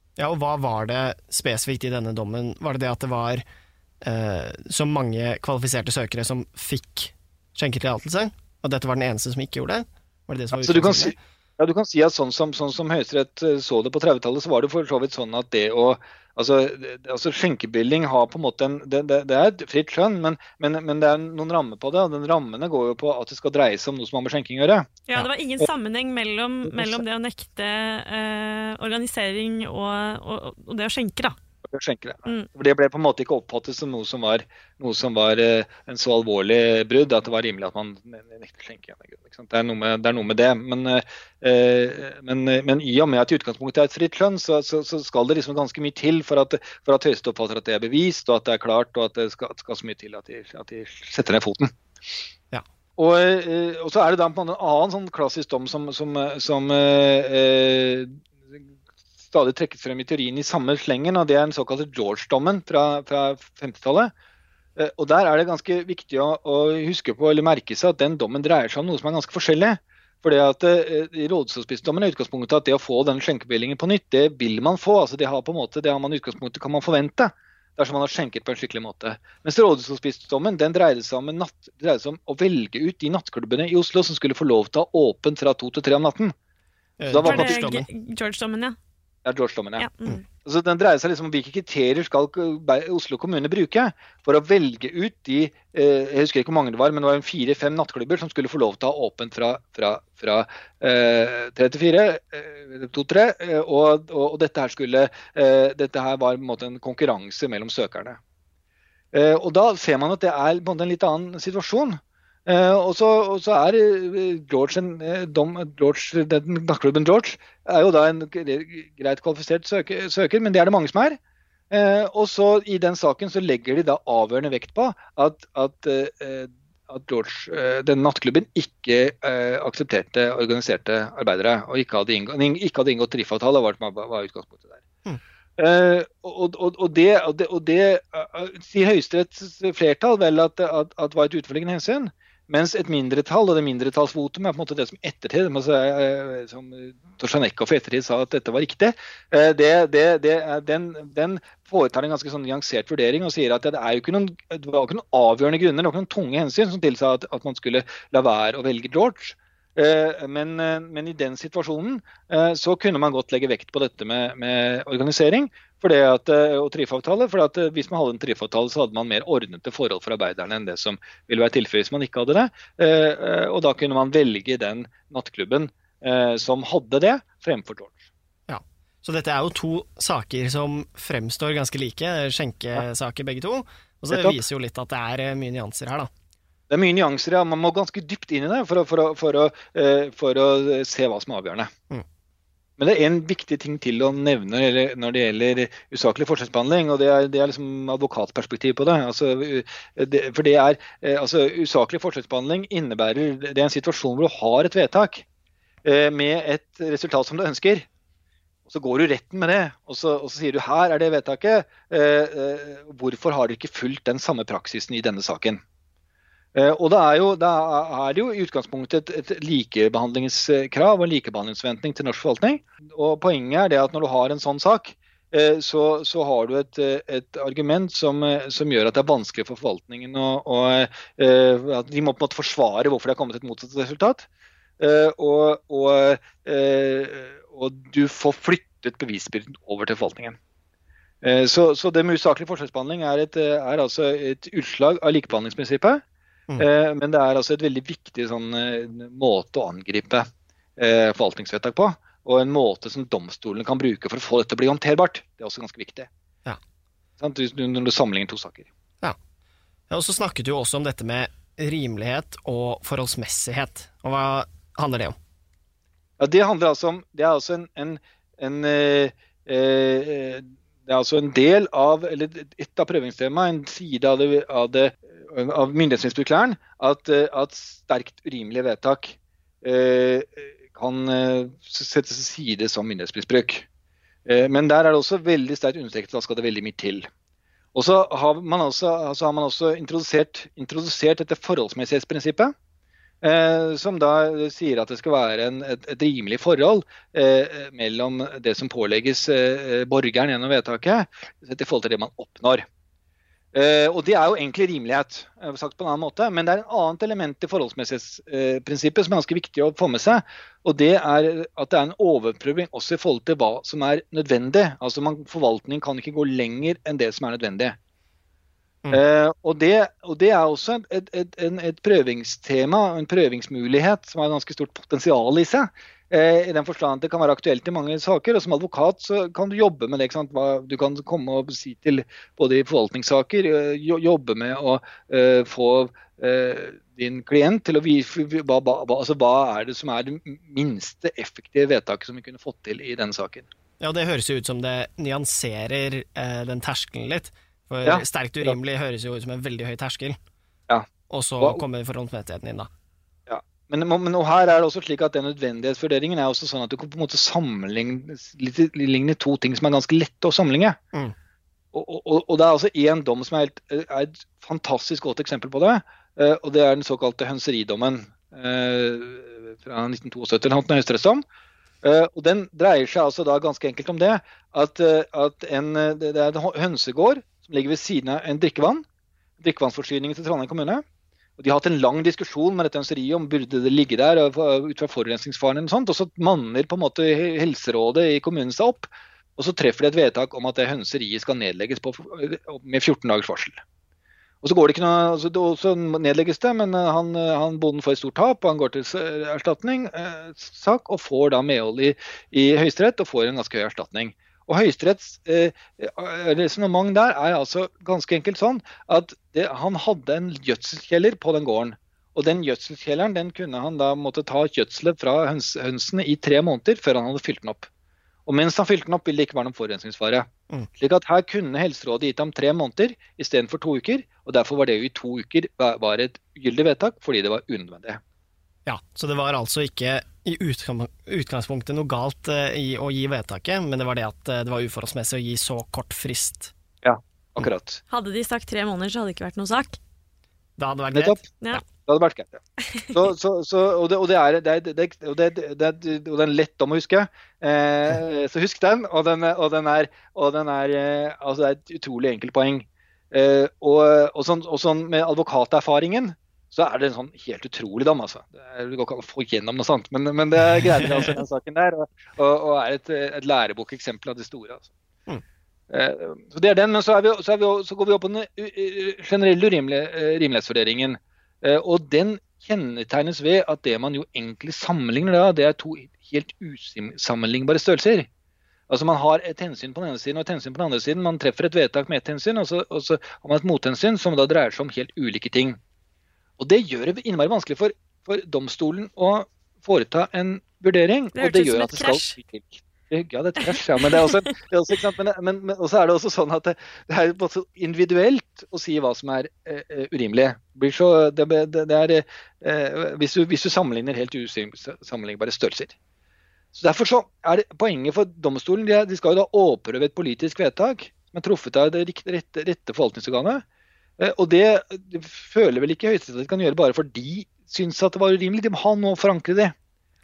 Ja, og hva var det spesifikt i denne dommen? Var det det at det var eh, så mange kvalifiserte søkere som fikk skjenketillatelse, og dette var den eneste som ikke gjorde det? Var det det som var ja, du kan, si, ja, du kan si at sånn som, sånn som Høyesterett eh, så det på 30-tallet, så var det for så vidt sånn at det å Altså, altså Skjenkebilling har på en måte en, det, det, det er et fritt skjønn, men, men, men, det er noen rammer på det. og den Rammene går jo på at det skal dreie seg om noe som har med skjenking å gjøre. Ja, Det var ingen sammenheng mellom, mellom, det å nekte eh, organisering og, og, og, det å skjenke, da å skjenke det. Mm. Det ble på en måte ikke oppfattet som noe som var, noe som var uh, en så alvorlig brudd at det var rimelig at man nekter skjenke. Det er, med, det er noe med det. Men, uh, men, men, i og med at i utgangspunktet er et fritt skjønn, så, så, så, skal det liksom ganske mye til for at, for at Høyesterett oppfatter at det er bevist, og at det er klart, og at det skal, skal så mye til at de, at de setter ned foten. Ja. Og, og, så er det da en annen sånn klassisk dom som, som, som eh, stadig trekkes frem i teorien i samme slengen, og det er den såkalte George-dommen fra, fra 50-tallet. Eh, og Der er det ganske viktig å, å, huske på eller merke seg at den dommen dreier seg om noe som er ganske forskjellig. Fordi at I rådhushospitsdommen er utgangspunktet at det å få den skjenkebevillingen på nytt, det vil man få. altså Det har på en måte, det har man utgangspunktet kan man forvente dersom man har skjenket på en skikkelig måte. Mens rådhushospitsdommen den dreide seg, om natt, dreide seg om å velge ut de nattklubbene i Oslo som skulle få lov til å ha åpent fra to til tre om natten. Så da var, var det George-dommen, ja. Ja, George Lommen, ja. ja mm. Altså, den dreier seg liksom om hvilke kriterier skal Oslo kommune bruke for å velge ut de eh, jeg husker ikke hvor mange det var, men det var fire-fem nattklubber som skulle få lov til å ha åpent fra, fra, fra eh, tre til fire, eh, to-tre. Eh, og, og, og, dette her skulle eh, dette her var en, måte, en konkurranse mellom søkerne. Eh, og Da ser man at det er en, en litt annen situasjon. Uh, og, så, er eh, George, en, eh, dom, George den nattklubben George er jo da en greit kvalifisert søker, søker men det er det mange som er. Uh, og så I den saken så legger de da avgjørende vekt på at, at, uh, at George, den nattklubben ikke aksepterte organiserte arbeidere og ikke hadde inngått, ikke hadde inngått tariffavtale. var, var utgangspunktet der. Mm. Og, og, og, det, og det sier Høyesteretts flertall vel at, at, at var et utenforliggende hensyn. Mens et mindretall, og det mindretallsvotum er på en måte det som ettertid altså, som Tosjanekov i ettertid sa at dette var riktig, eh, det, det, det, den, den, foretar en ganske sånn nyansert vurdering og sier at det, er jo ikke noen, var ikke noen avgjørende grunner, det var ikke noen tunge hensyn som tilsa at, at man skulle la være å velge George. Eh, men, men, i den situasjonen så kunne man godt legge vekt på dette med, med organisering det at, eh, og tariffavtale. For at eh, hvis man hadde en tariffavtale, så hadde man mer ordnete forhold for arbeiderne enn det som ville være tilfellet hvis man ikke hadde det. Eh, og da kunne man velge den nattklubben som hadde det, fremfor Torch. Ja, Så dette er jo to saker som fremstår ganske like, skjenkesaker begge to. Og så det viser jo litt at det er mye nyanser her, da. Det er mye nyanser, ja. Man må ganske dypt inn i det for å, for å, for å, for å se hva som er avgjørende. Mm. Men det er en viktig ting til å nevne når det gjelder usaklig forskjellsbehandling. og Det er, det er liksom advokatperspektiv på det. Altså, det for det er, eh, altså, Usaklig forskjellsbehandling innebærer det er en situasjon hvor du har et vedtak eh, med et resultat som du ønsker. og Så går du retten med det, og så, og så sier du her er det vedtaket. Eh, eh, hvorfor har du ikke fulgt den samme praksisen i denne saken? Eh, og da er, jo, det er det jo i utgangspunktet et, et likebehandlingskrav og en likebehandlingsforventning til norsk forvaltning. Og Poenget er det at når du har en sånn sak, eh, så, så har du et, et argument som, som, gjør at det er vanskelig for forvaltningen å eh, at De må på en måte forsvare hvorfor de har kommet til et motsatt resultat. Og, og, og du får flyttet bevisbyrden over til forvaltningen. Så, så det med usaklig forskjellsbehandling er, et, er altså et utslag av likebehandlingsprinsippet. Mm. Eh, men det er altså et veldig viktig sånn, eh, måte å angripe eh, forvaltningsvedtak på. Og en måte som domstolene kan bruke for å få dette til å bli håndterbart. Det er også ganske viktig. Ja. Sånn, Når du sammenligner to saker. Ja. ja. Og så snakket du også om dette med rimelighet og forholdsmessighet. Og hva handler det om? Ja, Det handler altså om Det er altså en, en, en eh, eh, det er altså en del av, eller et av prøvingstemaet, en side av det, av det av myndighetsmisbrukeren at, eh, at, sterkt urimelige vedtak eh, kan eh, settes til side som myndighetsmisbruk. Eh, men der er det også veldig sterkt understreket at da skal det veldig mye til. Og så har man også, altså har man også introdusert, introdusert dette forholdsmessighetsprinsippet. Eh, som da sier at det skal være en, et, et, rimelig forhold eh, mellom det som pålegges eh, borgeren gjennom vedtaket, i forhold til det man oppnår. Uh, og Det er jo egentlig rimelighet, eh, sagt på en annen måte. Men det er et annet element i forholdsmessighetsprinsippet som er ganske viktig å få med seg. Og det er at det er en overprøving også i forhold til hva som er nødvendig. Altså man, Forvaltning kan ikke gå lenger enn det som er nødvendig. Mm. Uh, og, det, og, det, er også et, et, et, et prøvingstema, en prøvingsmulighet, som har et ganske stort potensial i seg. Eh, I den forstand at det kan være aktuelt i mange saker. og Som advokat så kan du jobbe med det. du kan komme og si til både i forvaltningssaker, eh, jobbe med å uh, få uh, din klient til å vise hva, hva, altså, hva er det som er det minste effektive vedtaket som vi kunne fått til i denne saken. Ja, Det høres jo ut som det nyanserer eh, den terskelen litt. For ja. sterkt urimelig høres jo ut som en veldig høy terskel. Ja. Og så kommer forholdsmessigheten inn, da. men, men og her er det også slik at den nødvendighetsvurderingen er også sånn at du kan på en måte sammenligne to ting som er ganske lette å sammenligne. Mm. Og, og, og, det er altså én dom som er, helt, er, et fantastisk godt eksempel på det. Eh, og det er den såkalte hønseridommen eh, fra 1972, eller noe høyesterettsdom. Uh, og Den dreier seg altså da ganske enkelt om det at, uh, at en, det er en hønsegård som ligger ved siden av en drikkevann. Drikkevannsforsyningen til Trondheim kommune. Og De har hatt en lang diskusjon med dette hønseriet om burde det ligge der ut fra forurensningsfaren. Og sånt, og så manner på en måte helserådet i kommunen seg opp, og så treffer de et vedtak om at det hønseriet skal nedlegges på, med 14 dagers varsel. Og Så det noe, så, så nedlegges det, men han, han bonden får et stort tap. og Han går til erstatning, eh, sak, og får da medhold i, i Høyesterett og får en ganske høy erstatning. Og Høyesteretts eh, resonnement der er altså ganske enkelt sånn at det, han hadde en gjødselkjeller på den gården. Og den gjødselkjelleren den kunne han da måtte ta gjødselet fra høns, hønsene i tre måneder før han hadde fylt den opp. Og mens han fylte den opp, ville det ikke være noen forurensningsfare. Mm. Slik at her kunne Helserådet gitt ham tre måneder istedenfor to uker. Og derfor var det jo i to uker var et gyldig vedtak, fordi det var unødvendig. Ja, Så det var altså ikke i utgangspunktet noe galt eh, i å gi vedtaket, men det var det at eh, det var uforholdsmessig å gi så kort frist. Ja, akkurat. Mm. Hadde de sagt tre måneder, så hadde det ikke vært noe sak? Det hadde vært greit. Ja. Det hadde vært greit, ja. Så, så, så, og, det, og, det er, det, og det, er lett om å huske. Eh, så husk den. Og den, og den er, og den er eh, altså Det er et utrolig enkelt poeng. Eh, og, og, sånn, og sånn med advokaterfaringen så er det en sånn helt utrolig dam. altså. Det går ikke an å få gjennom noe sånt, men, men det greide vi altså den saken der. Og, og, er et, et lærebokeksempel av det store. altså. Mm. Eh, så det er den, Men så, vi, så, vi, så går vi opp på den generelle rimelighetsvurderingen. Eh, og den kjennetegnes ved at det man jo egentlig sammenligner da, det er to helt usammenlignbare størrelser. Altså Man har et hensyn på den ene siden og et hensyn på den andre siden. Man treffer et vedtak med et hensyn, og så, og så har man et mothensyn som da dreier seg om helt ulike ting. Og Det gjør det innmari vanskelig for, for domstolen å foreta en vurdering. Det gjør at det skal... Ja, det er krasj, ja. Men, det er også, det er også, men, men, men også er det også sånn at det, det er både individuelt å si hva som er uh, urimelig. Så, det, det er, uh, hvis, du, hvis, du, sammenligner helt usammenlignbare størrelser. Så Derfor så er det poenget for domstolen de, de skal jo da overprøve et politisk vedtak som er truffet av det rette, rette forvaltningsorganet. Eh, og det, det føler vel ikke Høyesterett kan gjøre bare fordi de syns at det var urimelig. De må ha noe å forankre det.